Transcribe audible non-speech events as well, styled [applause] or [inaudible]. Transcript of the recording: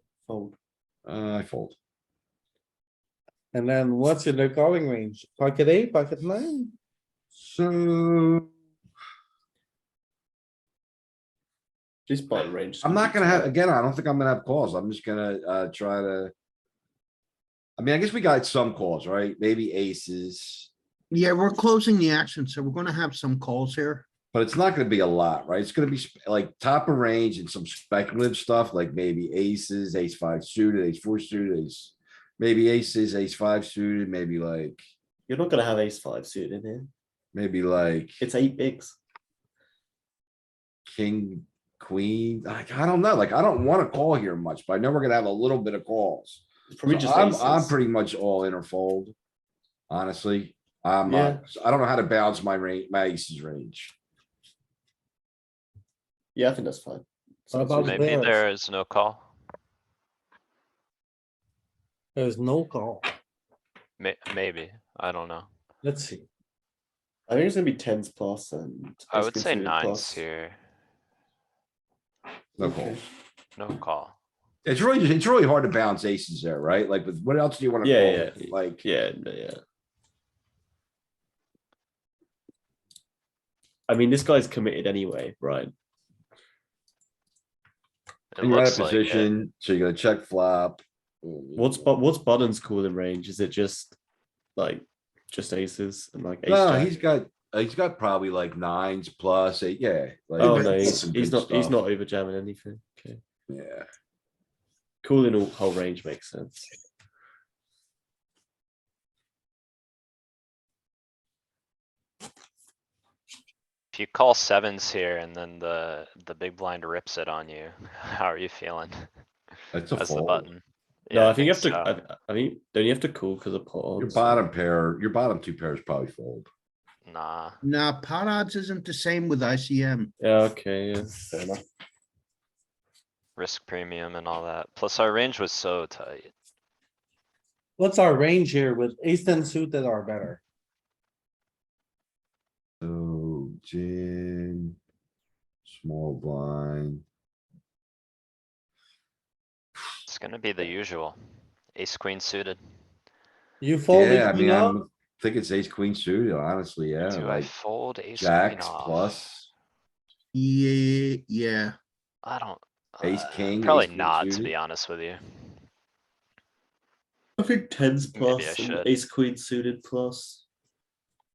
Fold. Uh, I fold. and then what's in the calling range? Pocket eight, pocket nine? So This button range. I'm not gonna have, again, I don't think I'm gonna have calls. I'm just gonna, uh, try to. I mean, I guess we got some calls, right? Maybe aces, Yeah, we're closing the action, so we're gonna have some calls here. but it's not gonna be a lot, right? It's gonna be sp- like top of range and some speculative stuff, like maybe aces, ace five suited, ace four suited, ace. Maybe aces, ace five suited, maybe like, You're not gonna have ace five suited in here. maybe like It's eight bigs. king, queen. Like, I don't know, like, I don't wanna call here much, but I know we're gonna have a little bit of calls. It's probably So just I'm, aces. I'm pretty much all in or fold. Honestly, I'm Yeah. not, I don't know how to balance my range, my aces range. Yeah, I think that's fine. What about Sounds Maybe Yes. there is no call. There's no call. May- maybe, I don't know. Let's see. I think it's gonna be tens plus and. I ace would queen say suited nines plus. here, No Okay. calls. no call. It's really, it's really hard to balance aces there, right? Like, with what else do you wanna Yeah, call? yeah, yeah. with? Like, Yeah, no, yeah. I mean, this guy's committed anyway, right? It you're out of looks like uh, it. position, so you're gonna check flop. What's but what's Budden's calling range? Is it just like just aces and like ace No, jack? he's got, uh, he's got probably like nines plus eight, yeah. like, Oh that's no, he's, some he's good not he's stuff. not over jamming anything. Okay. Yeah, Calling all whole range makes sense. If you call sevens here and then the, the big blind rips it on you, [laughs] how are you feeling? that's a That's the fold. button. Yeah, uh, No, I think you have to. so. I, I think don't you have to call because of pawns? Your bottom pair, your bottom two pairs probably fold. Nah, Nah, pot odds isn't the same with ICM. Yeah. Okay. Yeah. Fair enough. risk premium and all that. Plus our range was so tight. What's our range here with ace ten suited are better? So jam, small blind. It's gonna be the usual. Ace queen suited. You fold it, Yeah, I you mean, I know? think it's ace queen suited, honestly, yeah, Do I like fold ace queen jacks off? plus, Yeah, yeah. I don't. Ace uh, king, Probably ace queen not, to suited. be honest with you. I think tens Maybe I plus and should. ace queen suited plus.